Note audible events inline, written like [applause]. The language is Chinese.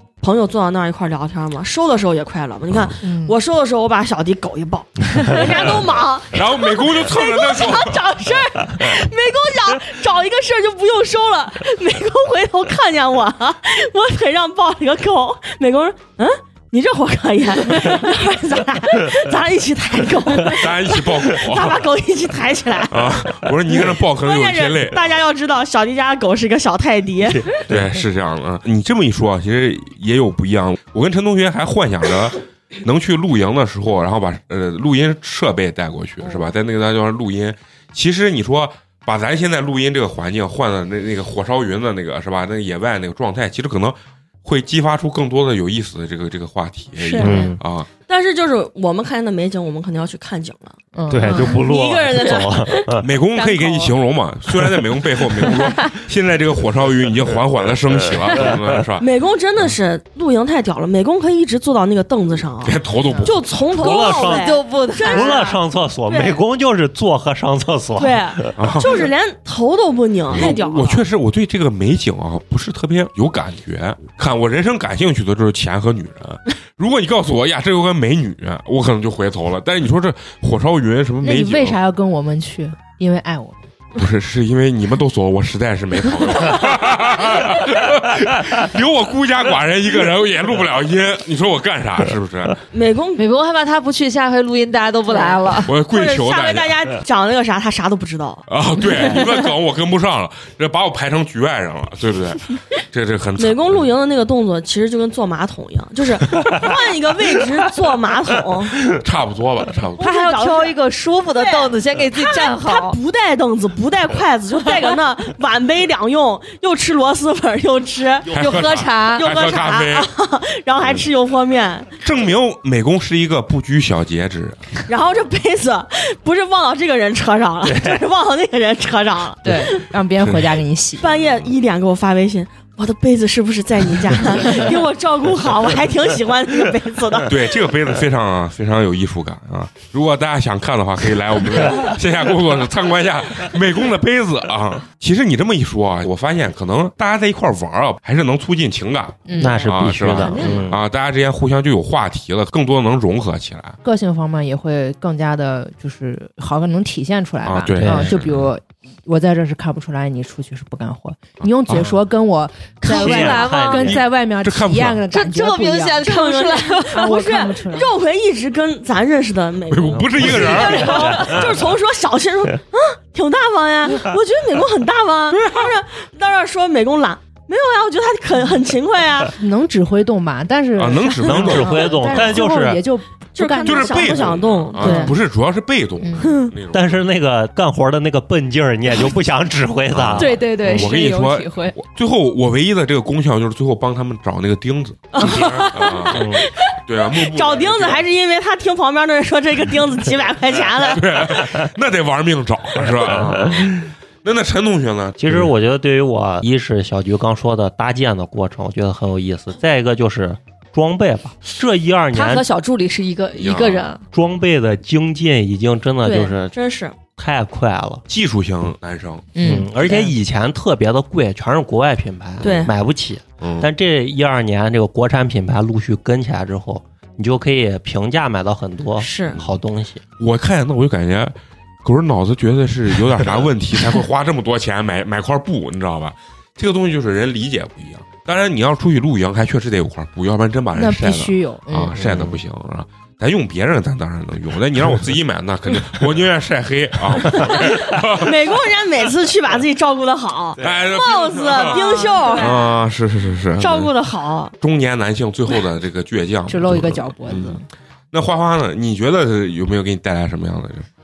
朋友坐到那儿一块儿聊天嘛，收的时候也快乐嘛。你看嗯我收的时候，我把小迪狗一抱，人家都忙，然后美工就蹭着那想说，找事儿，美工想找一个事儿就不用收了。美工回头看见我，我腿上抱了一个狗，美工说：“嗯，你这活可以，啊 [laughs] 要不然咱俩咱俩一起抬狗，大家一起抱 [laughs] 狗咱把狗一起抬起 [laughs] 来。”啊！我说你一个人抱可能关有键些是累，大家要知道，小迪家的狗是个小泰迪， [laughs] 对，是这样的。啊你这么一说，啊，其实也有不一样。我跟陈同学还幻想着 [laughs] 能去露营的时候，然后把呃录音设备带过去，是吧？在那个地方录音。其实你说把咱现在录音这个环境换到那那个火烧云的那个是吧？那个野外那个状态，其实可能会激发出更多的有意思的这个这个话题是嗯啊。但是就是我们看见的美景，我们肯定要去看景了。嗯对就 [laughs] 不录你一个人在这走 [laughs] 了，美工可以给你形容嘛？虽然在美工背后，美工说 [laughs] 现在这个火烧云已经缓缓的升起了，什么的是吧？美工真的是露营太屌了，美工可以一直坐到那个凳子上啊，连头都不就从头除了到尾上就不太真除是了上厕所，对美工就是坐和上厕 [laughs] 所，啊对，就是连头都不拧，太屌了。我确实我对这个美景啊不是特别有感觉。看我人生感兴趣的就是钱和女 [laughs] 人。如果你告诉我呀，这有个美女，我可能就回头了。但是你说这火烧云什么那美你景，为啥要跟我们去？因为爱我。不是，是因为你们都锁，我实在是没朋 [laughs] 友，留我孤家寡人一个人也录不了音，你说我干啥？是不是？美工美工害怕他不去，下回录音大家都不来了。我或跪者求嗯下回大家家讲那个啥，他啥都不 [laughs] 知道。啊！对，你们梗我跟不上了，这把我排成局外人了，对不对？这这很惨美工露营的那个动作，其实就跟坐马桶一样，就是换一个位置坐马桶，差不多吧，差不多。他还要挑一个舒服的凳子，先给自己 [laughs] 站他好。不带凳子，不带筷子，就带个那碗杯两用，又吃螺蛳粉，又 [laughs] 吃，还又喝茶又还喝喝咖茶 [laughs] 啡， [laughs] 然后还吃油泼面。证明美工是一个不拘小节之人。 [laughs] 然后这杯子 [laughs] 不是忘到这个人车上了，就是忘到那个人车上了。对，让别人回家给你 [laughs] 洗。半夜一点给我发微信，我的杯子是不是在你 [laughs] 家？给我照顾好，我还挺喜欢这个杯子 [laughs] 的。对，这个杯子非常啊非常有艺术感啊！如果大家想看的话，可以来我们 [laughs] 的线下工作室参观一下美工的杯子啊。其实你这么一说啊，我发现可能大家在一块儿玩儿啊，还是能促进情感嗯，那是啊必须是吧的。嗯啊，大家之间互相就有话题了，更多能融合起来。个性方面也会更加的，就是好像能体现出来吧。啊对嗯是就比如我在这是看不出来，你出去是不干啊活，你用嘴说跟我在看不出外、来吗？跟在外面这看体不出来验的这感觉这么不一明样，显看不出来，啊我不是看不出来。肉葵一直跟咱认识的美美工工不是一个人儿， [laughs] 就是从说小心说，啊，挺大方呀，我觉得美工很大方。啊当然，当然说美工懒，没有呀，我觉得他很很勤 [laughs] 快呀，能指挥动吧，但是啊能指挥动嗯能指挥动但但最就后是也就就是看干就是想被不动想动。啊对，不是，主要是被动嗯那种。但是那个干活的那个笨劲儿，你也就不想指挥 [laughs] 啊他。对对对，嗯我跟你深有说体会。我最后我唯一的这个功效就是最后帮他们找那个钉子。 [laughs] 啊嗯，对啊，幕布 [laughs] 找哦钉子还是因为他听旁边的人说这 [laughs] 个钉子几百块钱了，那得玩命找是吧？啊那那陈同学呢？其实我觉得，对于我，一是小菊刚说的搭建的过程，我觉得很有意思；再一个就是装备吧，这一二他和年小助理是一个一样啊一个人，装备的精进已经真的就是真是太快了。技术型男生，嗯，而且对以前特别的贵，全是国外品牌，对买不起。嗯，但这一二年，这个国产品牌陆续跟起来之后，你就可以平价买到很多是好东西。我看那我就感觉狗儿脑子觉得是有点啥问题，才会花这么多钱买 [laughs] 买块布，你知道吧？这个东西就是人理解不一样。当然，你要出去露营，还确实得有块布，要不然真把那人晒的必须有啊，嗯晒的不行啊。咱用别人，咱当然能用。那你让我自己买，那肯定我宁愿晒黑 [laughs] 啊！美工人家每次去把自己照顾的好，哎，帽子、冰袖 [laughs] 啊，是是是是，照顾的好，中年男性最后的这个倔强，只露一个脚脖子。嗯那花花呢？你觉得有没有给你带来什么样的这